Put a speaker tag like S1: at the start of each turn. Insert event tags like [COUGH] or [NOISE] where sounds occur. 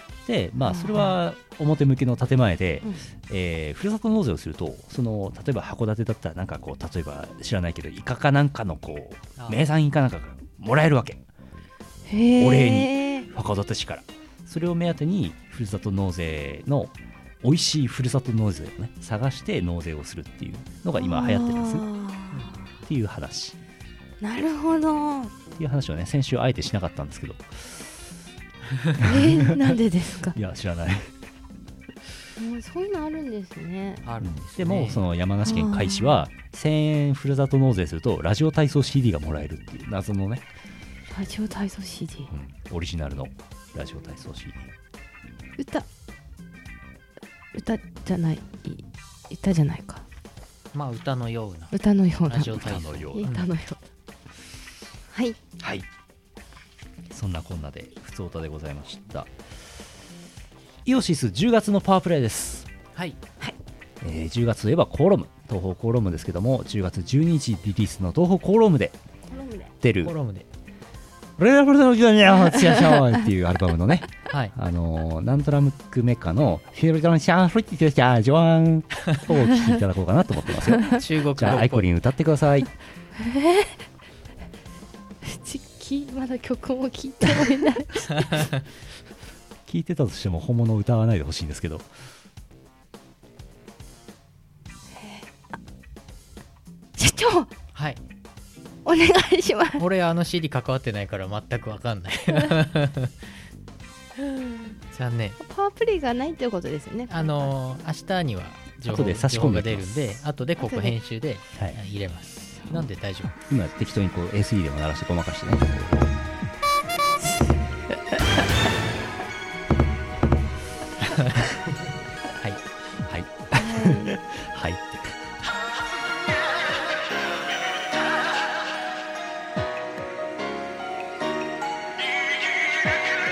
S1: でま
S2: う
S1: あ
S2: んうん
S1: それは表向きの建前で、
S2: うん
S1: えーふるさと納税をするとその例えば函館だったらなんかこう例えば知らないけどイカかなんかのこ
S3: あ
S1: う名産イカなんかがもらえるわけ
S2: あへえ
S1: お礼函館市からそれを目当てにふるさと納税の美味しいふるさと納税をね探して納税をするっていうのが今流行ってるんですっていう話
S2: なるほど
S1: [LAUGHS] っていう話をね先週あえてしなかったんですけど
S2: えー、なんでですか
S1: いや知らない
S2: もうそういうのあるんですね
S3: あるんです、ね、
S1: でもその山梨県海市は1000円ふるさと納税するとラジオ体操 CD がもらえるっていう謎のね、
S2: ラジオ体操 CD
S1: うんオリジナルのラジオ体操 CD
S2: 歌歌じゃない歌じゃないか
S3: まあ歌のような
S2: 歌のような
S3: ラジオ体
S1: 歌
S3: 操
S1: のような
S2: 歌のようはい
S1: はいそんなこんなで普通歌でございましたイオシス10月のパワープレイです
S3: はい
S1: えー10月といえばコーロム東宝コーロムですけども10月12日リリースの東宝コーロムで出る
S3: コラムで
S1: 「レラブルのギタニャーツヤシャワー」っていうアルバムのね [LAUGHS]
S3: はい
S1: あのーなんとラムックメカの「フィルドのシャンフリッティシャージョアン」をお聴きいただこうかなと思ってますよ [LAUGHS]
S3: 中国
S1: じゃあア
S3: 語
S1: イコリン歌ってください
S2: ちっきまだ曲も聴いて [LAUGHS] おいない
S1: 聞いてたとしても本物を歌わないでほしいんですけど
S2: 社長
S3: はい
S2: お願いします
S3: 俺あの CD 関わってないから全くわか
S2: [LAUGHS]
S3: んないじゃあね
S2: パワープレイがないっていうことですよね
S3: あのー明日には情
S1: 後
S3: 報
S1: で差し
S3: 情
S1: 込
S3: 報
S1: んで
S3: が
S1: いき
S3: 出
S1: ま
S3: る
S1: す
S3: んで後でこ
S2: 後
S3: こ
S2: で
S3: 入手で
S1: はい
S3: 入れますなんで大丈夫
S1: 今適当にこう SE でも鳴らしてごまかしてね
S3: はい
S1: はいはい